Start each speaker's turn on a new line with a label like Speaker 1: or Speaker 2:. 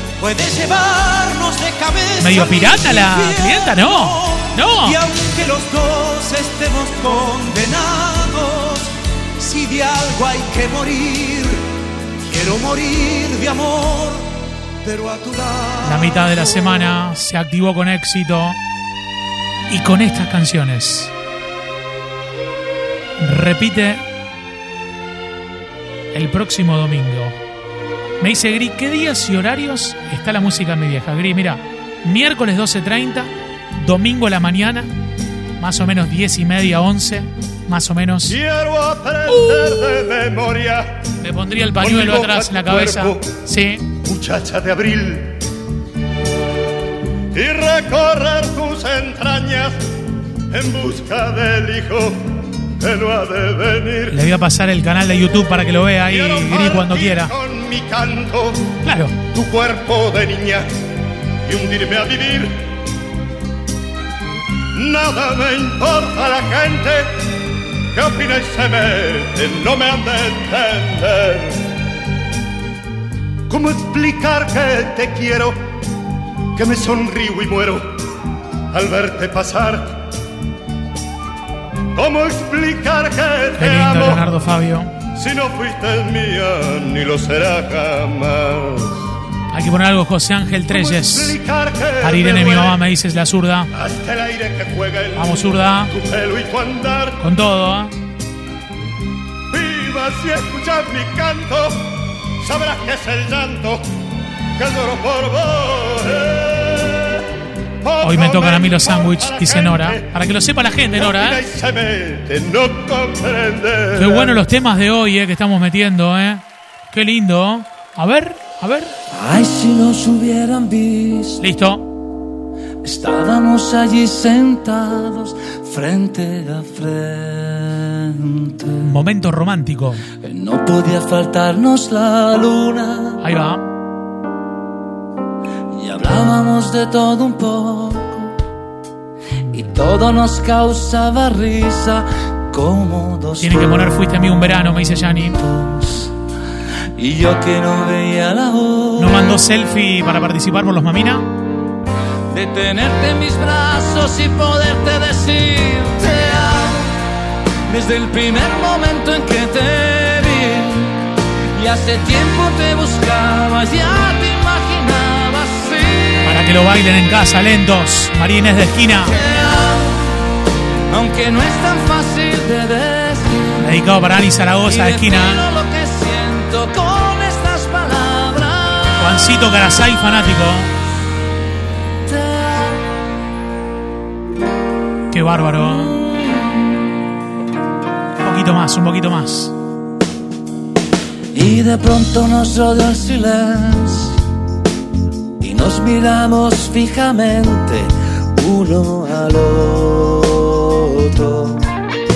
Speaker 1: Puede llevarnos de cabeza.
Speaker 2: ¿Medio pirata la clienta? No, no.
Speaker 1: Y aunque los dos estemos condenados, si de algo hay que morir, quiero morir de amor, pero a tu lado.
Speaker 2: La mitad de la semana se activó con éxito y con estas canciones. Repite el próximo domingo. Me dice Gris, ¿qué días y horarios está la música en mi vieja? Gris, mira, miércoles 12.30, domingo a la mañana, más o menos 10 y media, 11, más o menos.
Speaker 3: Quiero aprender de memoria.
Speaker 2: Me pondría el pañuelo atrás en la cabeza.
Speaker 3: cuerpo.
Speaker 2: Sí.
Speaker 3: muchacha de abril, y recorrer tus entrañas en busca del hijo que no ha de venir.
Speaker 2: Le voy a pasar el canal de YouTube para que lo vea ahí, Gris, cuando quiera.
Speaker 3: Con mi canto,
Speaker 2: Claro.
Speaker 3: tu cuerpo de niña y hundirme a vivir. Nada me importa la gente que opina y se mete, no me han de entender. ¿Cómo explicar que te quiero, que me sonrío y muero al verte pasar? ¿Cómo explicar que te
Speaker 2: lindo,
Speaker 3: amo?
Speaker 2: Leonardo Fabio.
Speaker 3: Si no fuiste mía, ni lo será jamás.
Speaker 2: Hay que poner algo José Ángel
Speaker 3: ¿Cómo
Speaker 2: Treyes.
Speaker 3: explicar que
Speaker 2: Para Irene,
Speaker 3: me
Speaker 2: mi mamá, me dices la zurda.
Speaker 3: Hasta el aire que juega en
Speaker 2: Vamos, zurda.
Speaker 3: tu pelo y tu andar.
Speaker 2: Con todo, ¿eh?
Speaker 3: Viva si escuchas mi canto, sabrás que es el llanto que lloro por vos.
Speaker 2: Hoy me tocan a mí los sándwiches, dice Nora. Para que lo sepa la gente, Nora, ¿eh? Qué bueno los temas de hoy, ¿eh? Que estamos metiendo, ¿eh? Qué lindo. A ver, a ver.
Speaker 4: Ay, si nos hubieran visto,
Speaker 2: Listo.
Speaker 4: estábamos allí sentados frente a frente.
Speaker 2: Momento romántico.
Speaker 4: No podía faltarnos la luna
Speaker 2: Ahí va.
Speaker 4: Hablábamos de todo un poco y todo nos causaba risa como dos
Speaker 2: Tiene que poner Fuiste a mí un verano, me dice Yanni.
Speaker 4: y yo que no veía la hora
Speaker 2: ¿No mandó selfie para participar por los Mamina?
Speaker 4: de tenerte en mis brazos y poderte decir te amo desde el primer momento en que te vi y hace tiempo te buscaba ya te
Speaker 2: que lo bailen en casa, lentos. Marines de esquina.
Speaker 4: aunque no es tan fácil de decir
Speaker 2: Dedicado para Ani Zaragoza de esquina.
Speaker 4: defino lo que siento con estas palabras
Speaker 2: Juancito Carasay, fanático. Qué bárbaro. Un poquito más, un poquito más.
Speaker 4: Y de pronto nos rodeó el silencio nos miramos fijamente uno al otro.